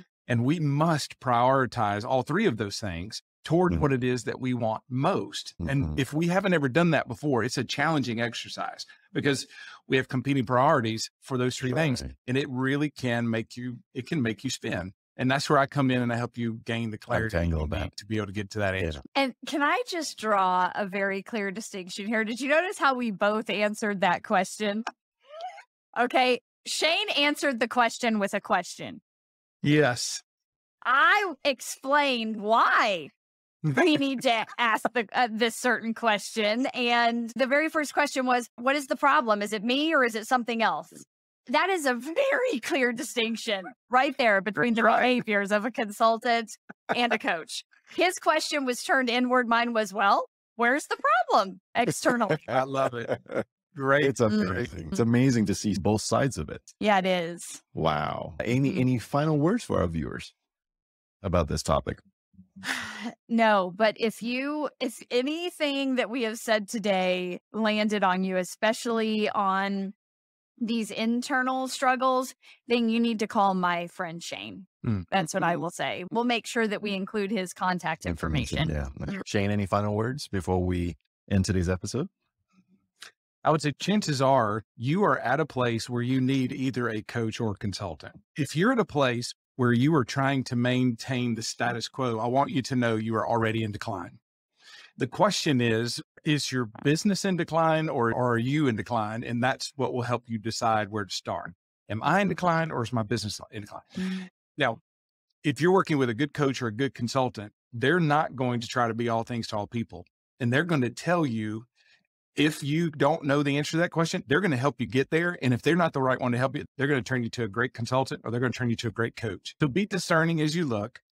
And we must prioritize all three of those things toward Mhm. what it is that we want most. Mhm. And if we haven't ever done that before, it's a challenging exercise because we have competing priorities for those three things and it really can make you it can make you spin and that's where i come in and i help you gain the clarity you need that. to be able to get to that Yeah. answer And can I just draw a very clear distinction here? Did you notice how we both answered that question? Okay. Shane answered the question with a question. yes I explained why we need to ask the, uh, this certain question. And the very first question was, What is the problem? Is it me or is it something else? That is a very clear distinction right there between the behaviors of a consultant and a coach. His question was turned inward. Mine was, Well, where's the problem externally? i love it great It's amazing. It's amazing to see both sides of it. yeah, it is. Wow. Any Mhm. any final words for our viewers about this topic? No, but if you, if anything that we have said today landed on you, especially on these internal struggles, then you need to call my friend Shane. Mm. That's what I will say. We'll make sure that we include his contact information. Yeah. Shane, any final words before we end today's episode? i would say chances are you are at a place where you need either a coach or a consultant if you're at a place where you are trying to maintain the status quo i want you to know you are already in decline. The question is is your business in decline or, or are you in decline? And that's what will help you decide where to start. Am i in decline or is my business in decline? Mm. now if you're working with a good coach or a good consultant they're not going to try to be all things to all people and they're going to tell you if you don't know the answer to that question, they're going to help you get there. And if they're not the right one to help you, they're going to turn you to a great consultant or they're going to turn you to a great coach. So be discerning as you look,